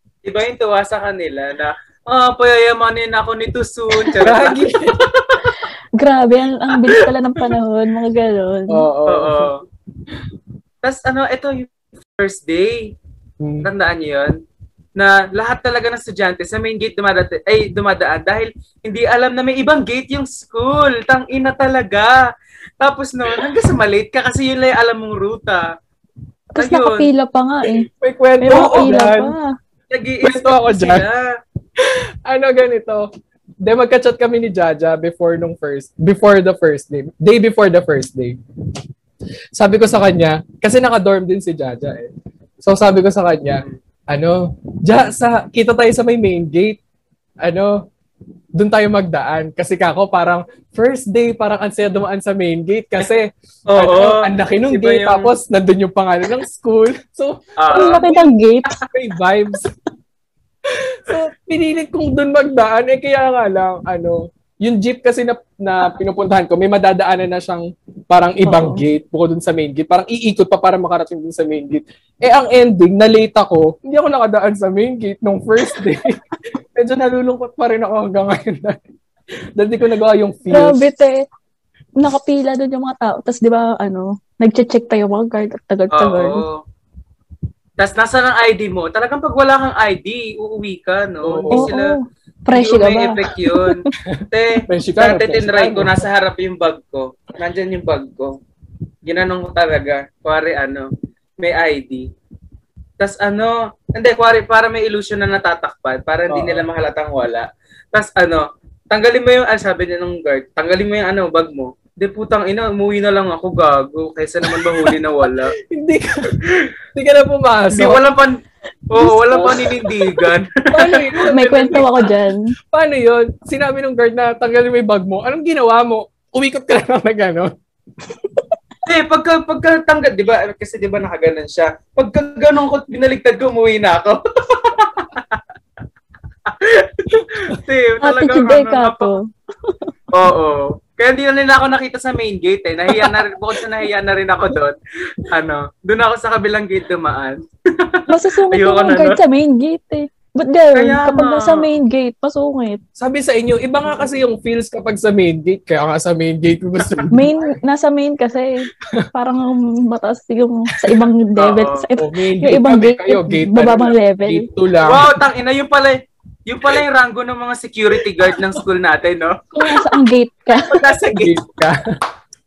Iba yung tuwa sa kanila na, ah, payayamanin ako nito soon. Charot. Lagi. grabe, ang, ang bilis pala ng panahon, mga ganun. Oo. Oo. Tapos ano, ito yung first day. Hmm. Tandaan niyo yun? Na lahat talaga ng estudyante sa main gate dumadaan, ay, dumadaan dahil hindi alam na may ibang gate yung school. Tang ina talaga. Tapos noon, hanggang sa malate ka kasi yun lang yung alam mong ruta. Tapos Ayun. nakapila pa nga eh. May kwento May mga ako pila dyan. pa. Nag-i-stop Kwento ako dyan. sila. Ano ganito? De magka-chat kami ni Jaja before nung first, before the first day. Day before the first day. Sabi ko sa kanya, kasi naka-dorm din si Jaja eh. So sabi ko sa kanya, ano, ja, sa, kita tayo sa may main gate. Ano, doon tayo magdaan. Kasi kako parang first day, parang ang saya dumaan sa main gate kasi Oo. ano, ang laki nung Iba gate. yung- Tapos nandun yung pangalan ng school. So, Ah, Ang laki ng gate. may vibes. so, pinilit kong dun magdaan. Eh, kaya nga lang, ano, yung jeep kasi na, na pinupuntahan ko, may madadaanan na siyang parang ibang Oo. gate bukod dun sa main gate. Parang iikot pa para makarating dun sa main gate. Eh, ang ending, na-late ako. Hindi ako nakadaan sa main gate nung first day. Medyo nalulungkot pa rin ako hanggang ngayon. Dahil di ko nagawa yung feel. Grabe, te. Nakapila doon yung mga tao. Tapos, di ba, ano, nag-check tayo mga card at tagal-tagal. ah, Oo. Tapos nasa ng ID mo? Talagang pag wala kang ID, uuwi ka, no? Hindi Oo. sila, Fresh hindi ka may ba? effect yun. Te, Fresh ka, dati fresh tinry ka. ko, nasa harap yung bag ko. Nandyan yung bag ko. Ginanong ko talaga. Kuwari, ano, may ID. Tapos ano, hindi, kuwari, para may illusion na natatakpan, para hindi Oo. nila mahalatang wala. Tapos ano, tanggalin mo yung, ah, sabi niya nung guard, tanggalin mo yung ano, bag mo. Di putang ina, umuwi na lang ako, gago. Kaysa naman bahuli na wala. Hindi ka, hindi ka na pumasok. Hindi, walang pan... Oo, Gusto. walang paninindigan. Paano yun? May kwento ako dyan. paano yun? Sinabi nung guard na tanggalin mo yung bag mo. Anong ginawa mo? Umikot ka lang na gano'n. Eh, pagka, pagka tanggal, di ba? Kasi di ba nakaganan siya. Pagka ganun ko, binaligtad ko, umuwi na ako. Te, talagang Attitude eh, ano, kapo. napa- Oo. Kaya hindi na nila ako nakita sa main gate eh. Nahiya na rin, bukod sa nahiya na rin ako doon. Ano, doon ako sa kabilang gate dumaan. Masusungit Ayoko yung mga na, guard no? sa main gate eh. But girl, Kaya kapag nga. nasa main gate, masungit. Sabi sa inyo, iba nga kasi yung feels kapag sa main gate. Kaya nga sa main gate ko gusto. Main, nasa main kasi, eh. parang mataas yung sa ibang Oo. level. sa iba- O, oh, main yung ibang kami gate, kayo, gate pa bababang rin. level. Gate 2 lang. Wow, tang ina, yung pala, yung pala yung rango ng mga security guard ng school natin, no? Kung nasa ang gate ka. Pagka sa gate, Gate ka.